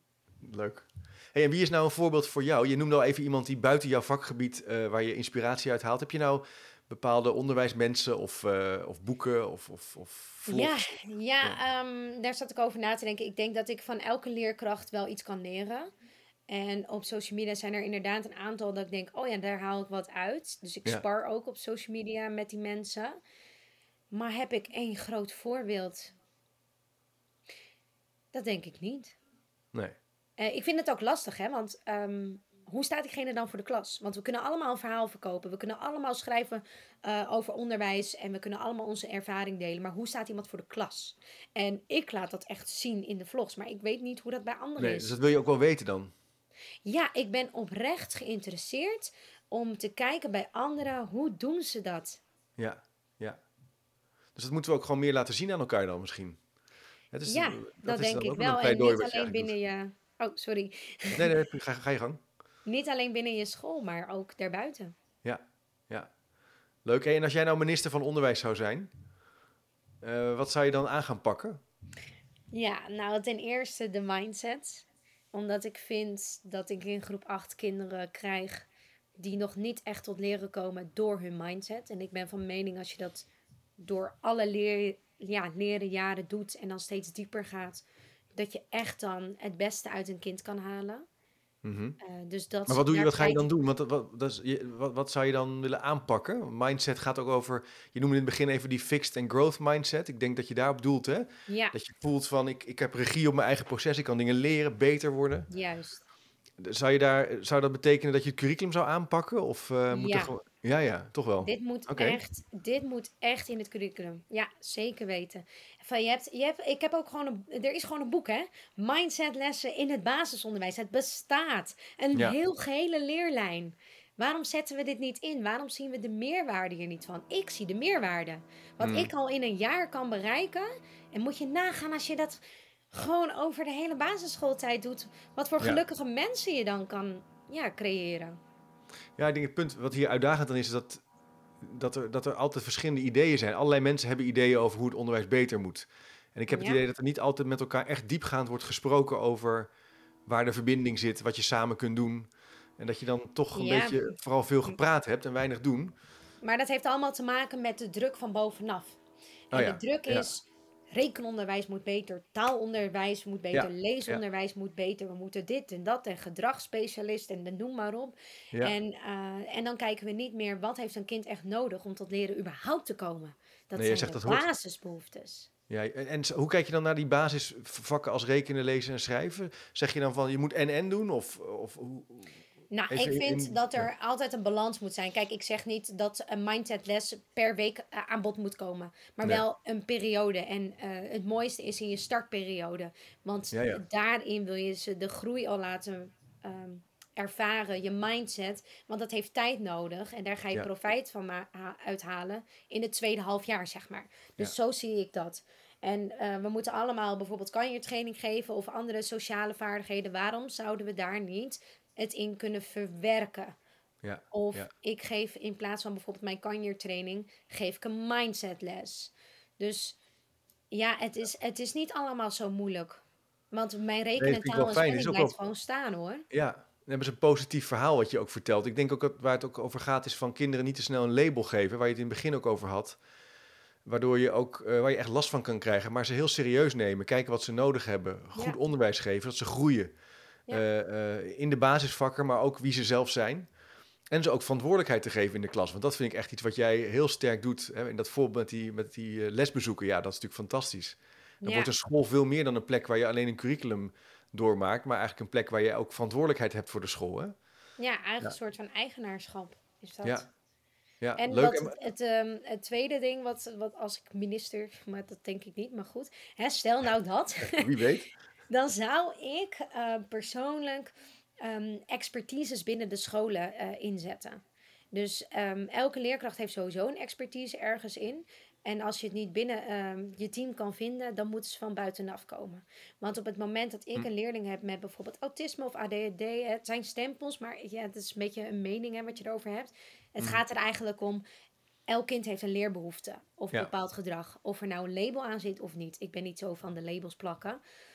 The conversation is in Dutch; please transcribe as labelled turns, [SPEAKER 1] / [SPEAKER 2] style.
[SPEAKER 1] Leuk. Hey, en wie is nou een voorbeeld voor jou? Je noemde al even iemand die buiten jouw vakgebied, uh, waar je inspiratie uit haalt. Heb je nou bepaalde onderwijsmensen of, uh, of boeken of, of, of
[SPEAKER 2] Ja, ja, ja. Um, daar zat ik over na te denken. Ik denk dat ik van elke leerkracht wel iets kan leren. En op social media zijn er inderdaad een aantal dat ik denk, oh ja, daar haal ik wat uit. Dus ik spar ook op social media met die mensen. Maar heb ik één groot voorbeeld? Dat denk ik niet. Nee. Uh, ik vind het ook lastig, hè, want um, hoe staat diegene dan voor de klas? Want we kunnen allemaal een verhaal verkopen. We kunnen allemaal schrijven uh, over onderwijs en we kunnen allemaal onze ervaring delen. Maar hoe staat iemand voor de klas? En ik laat dat echt zien in de vlogs, maar ik weet niet hoe dat bij anderen nee, is.
[SPEAKER 1] Dus dat wil je ook wel weten dan?
[SPEAKER 2] Ja, ik ben oprecht geïnteresseerd om te kijken bij anderen, hoe doen ze dat?
[SPEAKER 1] Ja, ja. Dus dat moeten we ook gewoon meer laten zien aan elkaar dan misschien.
[SPEAKER 2] Het is, ja, dat, dat denk ik wel. En niet alleen binnen je Oh, sorry.
[SPEAKER 1] Nee, nee, ga, ga je gang.
[SPEAKER 2] Niet alleen binnen je school, maar ook daarbuiten.
[SPEAKER 1] Ja, ja. Leuk. En als jij nou minister van Onderwijs zou zijn, wat zou je dan aan gaan pakken?
[SPEAKER 2] Ja, nou ten eerste de mindset. Omdat ik vind dat ik in groep 8 kinderen krijg die nog niet echt tot leren komen door hun mindset. En ik ben van mening als je dat door alle leer, ja, leren jaren doet en dan steeds dieper gaat, dat je echt dan het beste uit een kind kan halen.
[SPEAKER 1] Mhm. Eh, dus dat, maar wat, doe je, wat ga je dan doen? Wat, wat,
[SPEAKER 2] dat
[SPEAKER 1] is, wat, wat zou je dan willen aanpakken? Mindset gaat ook over, je noemde in het begin even die fixed and growth mindset. Ik denk dat je daarop doelt, hè?
[SPEAKER 2] Ja.
[SPEAKER 1] Dat je voelt van, ik, ik heb regie op mijn eigen proces, ik kan dingen leren, beter worden.
[SPEAKER 2] Juist.
[SPEAKER 1] Zou, je daar, zou dat betekenen dat je het curriculum zou aanpakken? Of, uh, moet
[SPEAKER 2] ja.
[SPEAKER 1] Er ja, ja, toch wel.
[SPEAKER 2] Dit moet, echt, dit moet echt in het curriculum. Ja, zeker weten. Van, je hebt, je hebt, ik heb ook gewoon een, er is gewoon een boek, hè? Mindset lessen in het basisonderwijs. Het bestaat. Een heel gehele leerlijn. Waarom zetten we dit niet in? Waarom zien we de meerwaarde hier niet van? Ik zie de meerwaarde. Wat hmm. ik al in een jaar kan bereiken. En moet je nagaan als je dat gewoon over de hele basisschooltijd doet. Wat voor gelukkige mensen je dan kan ja, creëren.
[SPEAKER 1] Ja, ik denk het punt wat hier uitdagend dan is, is dat, dat, er, dat er altijd verschillende ideeën zijn. Allerlei mensen hebben ideeën over hoe het onderwijs beter moet. En ik heb het idee dat er niet altijd met elkaar echt diepgaand wordt gesproken over waar de verbinding zit, wat je samen kunt doen. En dat je dan toch een beetje vooral veel gepraat hebt en weinig doen.
[SPEAKER 2] Maar dat heeft allemaal te maken met de druk van bovenaf. En oh de druk is, rekenonderwijs moet beter, taalonderwijs moet beter, leesonderwijs moet beter. We moeten dit en dat en gedragsspecialist en noem maar op. En, uh, en dan kijken we niet meer wat heeft een kind echt nodig om tot leren überhaupt te komen. Dat zijn de basisbehoeftes.
[SPEAKER 1] Ja, en hoe kijk je dan naar die basisvakken als rekenen, lezen en schrijven? Zeg je dan van je moet en-en doen? Of, of hoe,
[SPEAKER 2] nou, ik vind dat er altijd een balans moet zijn. Kijk, ik zeg niet dat een mindsetles per week uh, aan bod moet komen. Maar wel een periode. En uh, het mooiste is in je startperiode. Want daarin wil je ze de groei al laten um, ervaren. Je mindset. Want dat heeft tijd nodig. En daar ga je profijt van uithalen in het tweede half jaar, zeg maar. Dus zo zie ik dat. En uh, we moeten allemaal bijvoorbeeld kanjertraining geven of andere sociale vaardigheden. Waarom zouden we daar niet het in kunnen verwerken.
[SPEAKER 1] Ja,
[SPEAKER 2] of ik geef in plaats van bijvoorbeeld mijn kanjertraining, geef ik een mindset les. Dus ja, het is, het is niet allemaal zo moeilijk. Want mijn rekenen taal en spelling blijft gewoon staan hoor.
[SPEAKER 1] Ja, dan hebben ze een positief verhaal wat je ook vertelt. Ik denk ook dat waar het ook over gaat is van kinderen niet te snel een label geven, waar je het in het begin ook over had. Waardoor je ook, uh, waar je echt last van kan krijgen, maar ze heel serieus nemen. Kijken wat ze nodig hebben. Goed onderwijs geven, dat ze groeien. Eh, eh, in de basisvakken, maar ook wie ze zelf zijn. En ze ook verantwoordelijkheid te geven in de klas. Want dat vind ik echt iets wat jij heel sterk doet. Hè, in dat voorbeeld met die, met die eh, lesbezoeken. Ja, dat is natuurlijk fantastisch. Dan wordt een school veel meer dan een plek waar je alleen een curriculum doormaakt. Maar eigenlijk een plek waar je ook verantwoordelijkheid hebt voor de school. Hè?
[SPEAKER 2] Ja, eigenlijk een soort van eigenaarschap is dat.
[SPEAKER 1] Ja. Ja,
[SPEAKER 2] en leuk. Wat, het, um, het tweede ding, wat, wat als ik minister, maar dat denk ik niet, maar goed. Hè, stel nou dat.
[SPEAKER 1] Wie weet.
[SPEAKER 2] dan zou ik uh, persoonlijk um, expertises binnen de scholen uh, inzetten. Dus um, elke leerkracht heeft sowieso een expertise ergens in. En als je het niet binnen um, je team kan vinden, dan moeten ze van buitenaf komen. Want op het moment dat ik hm. een leerling heb met bijvoorbeeld autisme of ADHD, het zijn stempels, maar ja, het is een beetje een mening hè, wat je erover hebt. Het hm. gaat er eigenlijk om, elk kind heeft een leerbehoefte of een bepaald gedrag. Of er nou een label aan zit of niet. Ik ben niet zo van de labels plakken.